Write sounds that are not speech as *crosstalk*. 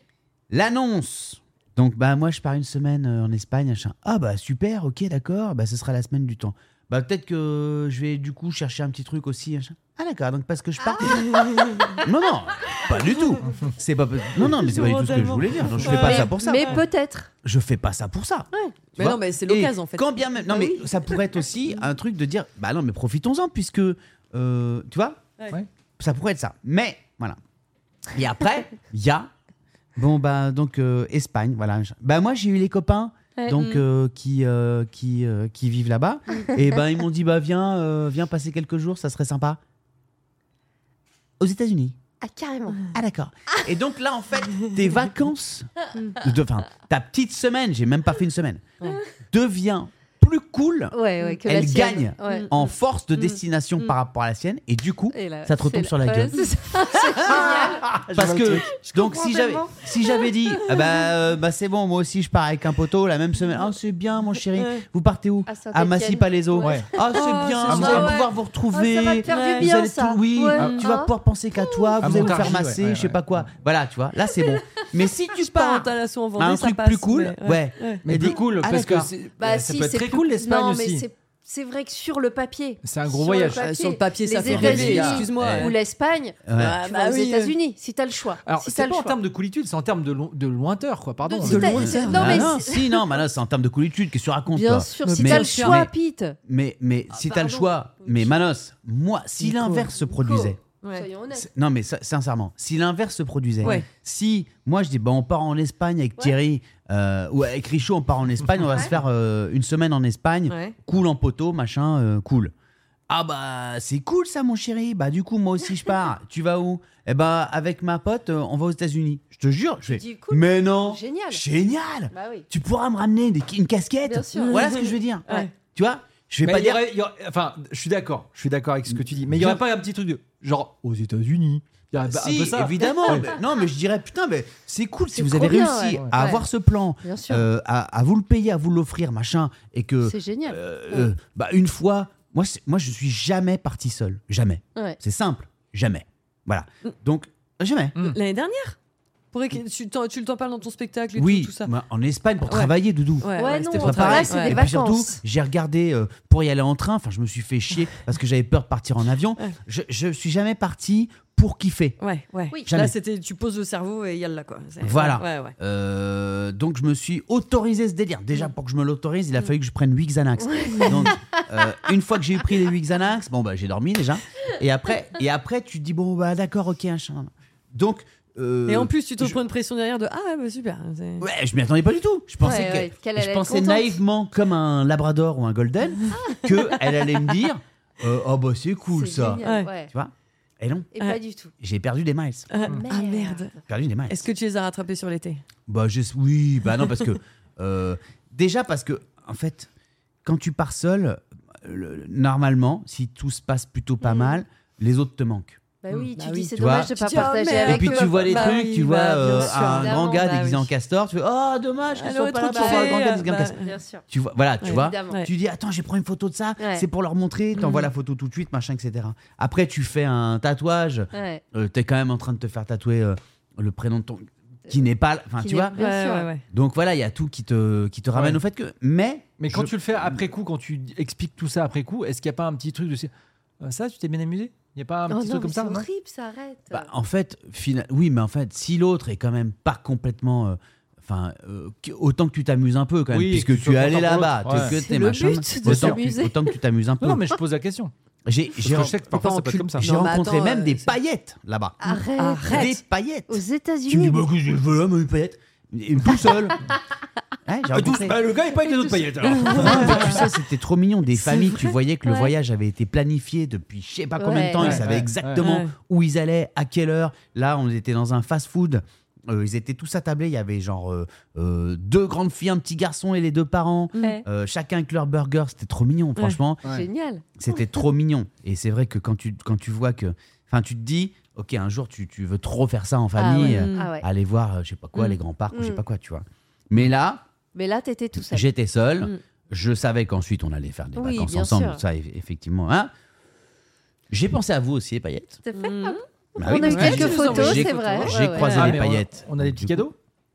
L'annonce. Donc, bah moi, je pars une semaine euh, en Espagne. machin. Ah bah super, ok, d'accord. Bah ce sera la semaine du temps. Bah peut-être que je vais du coup chercher un petit truc aussi. machin. Ah d'accord, donc parce que je pars. non non, pas du tout. C'est pas. Non non, mais c'est pas du tout ce que je voulais dire. Non, je fais pas mais, ça pour ça Mais peut-être. je fais pas ça pour ça. Tu Mais vois non, mais c'est Et l'occasion en fait. Bah Quand bien même. Non, mais ça pourrait *laughs* être aussi un truc de dire bah non, mais profitons-en, puisque. euh, tu vois Ouais. Ça pourrait être ça. Mais, voilà. Et après, il y a. Bon, bah, donc, euh, Espagne, voilà. Bah, moi, j'ai eu les copains. Ouais. mm. Donc euh, qui euh, qui euh, qui vivent *laughs* là-bas et ben ils m'ont dit bah viens euh, viens passer quelques jours ça serait sympa aux États-Unis Ah, carrément. ah d'accord. Et donc là, en fait, tes *laughs* vacances, de- enfin, ta petite semaine, j'ai même pas fait une semaine, devient plus cool Ouais, ouais, que la Elle sienne. gagne. Ouais. en force de destination par rapport à la sienne, et du coup, Et là, ça te retombe c'est sur la ouais, gueule. c'est ça. Parce que donc comprends si j'avais tellement. si j'avais *laughs* dit ah bah, euh, bah c'est bon moi aussi je pars avec un poteau la même semaine ah c'est bien mon chéri vous partez où À Saint-Étienne. à Massy Palaiso Ouais. ah c'est Oh, bien c'est on sympa. va pouvoir vous retrouver Ah, ça va te faire Ouais. du vous bien, allez ça. tout, oui, Ouais. tu Hein vas pouvoir penser qu'à toi, À vous allez vous faire Montargis, ouais, masser, ouais, je sais ouais. *laughs* pas quoi. Voilà, tu vois, là c'est bon. Mais si tu pars Parental assaut en Vendée, à un ça truc passe, plus cool, mais- ouais. ouais. Mais dis- plus cool, Ah, parce que d'accord. c'est- Bah, ça si, peut être c'est très plus- cool l'Espagne Non, mais aussi. c'est- c'est vrai que sur le papier. C'est un gros sur voyage. Le papier, Sur le papier, ça les fait rêver, États-Unis excuse-moi. Ou l'Espagne, Ouais. tu bah vas aux oui, euh. États-Unis, si t'as le choix. Alors, si c'est t'as pas le en choix. termes de coolitude, c'est en termes de, lo- de lointeur, quoi. Pardon. De- mais- si t'as- loin, ça, non, Ah mais non, si- si, non, bah là, c'est en termes de coolitude, qu'est-ce que tu racontes bien toi sûr, si Mais- t'as le mais- choix, Pete. Mais, mais si t'as le pardon. choix, mais Manos, moi, si Nico. l'inverse se Nico, produisait, Soyons honnêtes. c'est- non mais ça- sincèrement, si l'inverse se produisait, Ouais. si moi je dis bah on part en Espagne avec Thierry euh, ou avec Richaud on part en Espagne, on va se faire euh, une semaine en Espagne, Ouais. cool en poteau, machin, euh, cool. Ah bah c'est cool ça mon chéri, bah du coup moi aussi je *laughs* pars. tu vas où Eh bah avec ma pote, euh, on va aux États-Unis. Je te jure, je fais. dis cool. Mais non. Génial. Génial. Bah oui. Tu pourras me ramener des- une casquette. Bien sûr. Voilà ce que je veux dire. Ouais. Tu vois, je vais Mais pas Bah, il y dire. aurait- il y aurait- enfin, je suis d'accord, je suis d'accord avec ce que tu dis. Mais il y aurait pas un petit truc de genre aux États-Unis. Il y aurait un peu- Ah bah, un Si, peu ça. Ah évidemment. Ouais. mais- non, mais je dirais, putain, mais c'est cool si C'est vous trop avez bien, réussi ouais. à Ouais. avoir ce plan, Bien sûr. euh, à, à vous le payer, à vous l'offrir, machin, et que, C'est génial. euh, euh, bah, une fois, moi, c'est- moi, je suis jamais parti seul. Jamais. Ouais. Mm. C'est simple. Jamais. Voilà. Donc, jamais. L'année dernière Pour écrire- tu, t'en- tu le t'en parles dans ton spectacle et Oui, tout, tout ça. moi, en Espagne pour Ouais. travailler, Doudou. Ouais, Ouais, ouais, non, c'était C'est pour pas on travailler. pareil. travaille, c'est des Et puis surtout, vacances. j'ai regardé euh, pour y aller en train. Enfin, je me suis fait *laughs* chier parce que j'avais peur de partir en avion. Ouais. Je, je suis jamais parti pour kiffer. Ouais, ouais. Oui. Jamais. Là, c'était tu poses le cerveau et yalla quoi. C'est- Voilà. Ouais, ouais. Euh, donc je me suis autorisé ce délire. Déjà pour que je me l'autorise, Mm. il a fallu que je prenne 8 Xanax. Donc euh, une fois que j'ai pris les 8 Xanax, bon bah j'ai dormi déjà. Et après et après tu te dis bon bah d'accord OK un chien. Donc euh, Et en plus, tu te je- prends une pression derrière de ah bah super. c'est- Ouais, je m'y attendais pas du tout. Je pensais Ouais, que ouais, qu'elle allait je être pensais contente. Ah. naïvement comme un labrador ou un golden que elle allait me dire euh, oh bah c'est cool C'est ça. génial, Ouais. ouais. Tu vois Et non, Et Ouais. pas du tout. j'ai perdu des miles. *laughs* Ah ah, merde. Merde. Perdu des miles. Est-ce que tu les as rattrapés sur l'été Bah je- oui, bah non parce que *laughs* euh, déjà parce que en fait quand tu pars seul, le- le- normalement si tout se passe plutôt pas mal, les autres te manquent. Bah oui, Bah tu oui. dis c'est Tu dommage vois, de tu pas dis, oh, partager merde. avec Et puis que- tu vois les bah trucs, oui, tu vois bah, bien euh, sûr, un évidemment, grand gars bah déguisé oui. en castor, tu fais oh dommage, Elle qu'ils aurait sont pas trop là-bas, kiffé, le grand gars euh, déguisé en bah, castor. Bien sûr. Tu vois, voilà, tu Ouais, vois. évidemment. Ouais. Tu dis attends, j'ai pris une photo de ça, Ouais. c'est pour leur montrer, t'envoies la photo tout de suite, machin, etc. Après tu fais un tatouage, Ouais. euh, t'es quand même en train de te faire tatouer euh, le prénom de ton qui n'est pas, enfin Qui tu n'est- Bah, vois. Bien sûr. Donc voilà, il y a tout qui te, qui te ramène Ouais. au fait que. Mais. Mais quand je- tu le fais après coup, quand tu expliques tout ça après coup, est-ce qu'il n'y a pas un petit truc de Euh, ça, tu t'es bien amusé Il n'y a pas un Oh petit non, truc comme mais ça c'est non horrible, ça arrête. Bah, en fait, fina- oui, mais en fait, si l'autre est quand même pas complètement. euh, Enfin, euh, que- autant que tu t'amuses un peu quand même, Oui, puisque que tu tu sois es allé content pour là-bas, l'autre, t'es ouais. que C'est t'es le machin, but de autant, que tu- s'amuser. autant que tu t'amuses un peu. Non, non, mais je pose la question. J'ai Parce j'ai que je sais que parfois pas ça en peut être cul- comme ça. j'ai Non, mais rencontré attends, même euh, des c'est- paillettes là-bas. Arrête. Arrête. Des paillettes. Aux Tu me dis, États-Unis. bah, qu'est-ce que je veux là, moi, une paillette Une *laughs* tout seul. Ouais, j'ai rencontré. Bah, le gars n'est pas avec les autres paillettes. alors. Ah, Non, mais Ah, tu sais, c'était trop mignon. Des C'est familles, vrai tu voyais que le Ouais. voyage avait été planifié depuis je sais pas combien de Ouais. temps. Ils Ouais, savaient ouais, exactement ouais. où ils allaient, à quelle heure. Là, on était dans un fast-food. Euh, ils étaient tous attablés. Il y avait genre euh, euh, deux grandes filles, un petit garçon et les deux parents. Ouais. Euh, chacun avec leur burger. C'était trop mignon, franchement. Génial. C'était trop mignon. Et c'est vrai que quand tu, quand tu vois que. Enfin, tu te dis, OK, un jour, tu, tu veux trop faire ça en famille. Ah ouais. euh, Ah ouais. Aller voir, euh, je sais pas quoi, Mm. les grands parcs ou je sais Mm. pas quoi, tu vois. Mais là, Mais là, t'étais tout seul. J'étais seul. Mm. Je savais qu'ensuite on allait faire des Oui, vacances bien ensemble. sûr. Ça, eff- effectivement. hein. J'ai pensé à vous aussi, les paillettes. Tout à fait. Mhm. Ah bon Bah oui, On a eu parce que quelques j'ai- photos, j'ai- c'est vrai. J'ai Ouais, ouais. croisé Ah, les mais on a- paillettes. On a des petits Du coup- cadeaux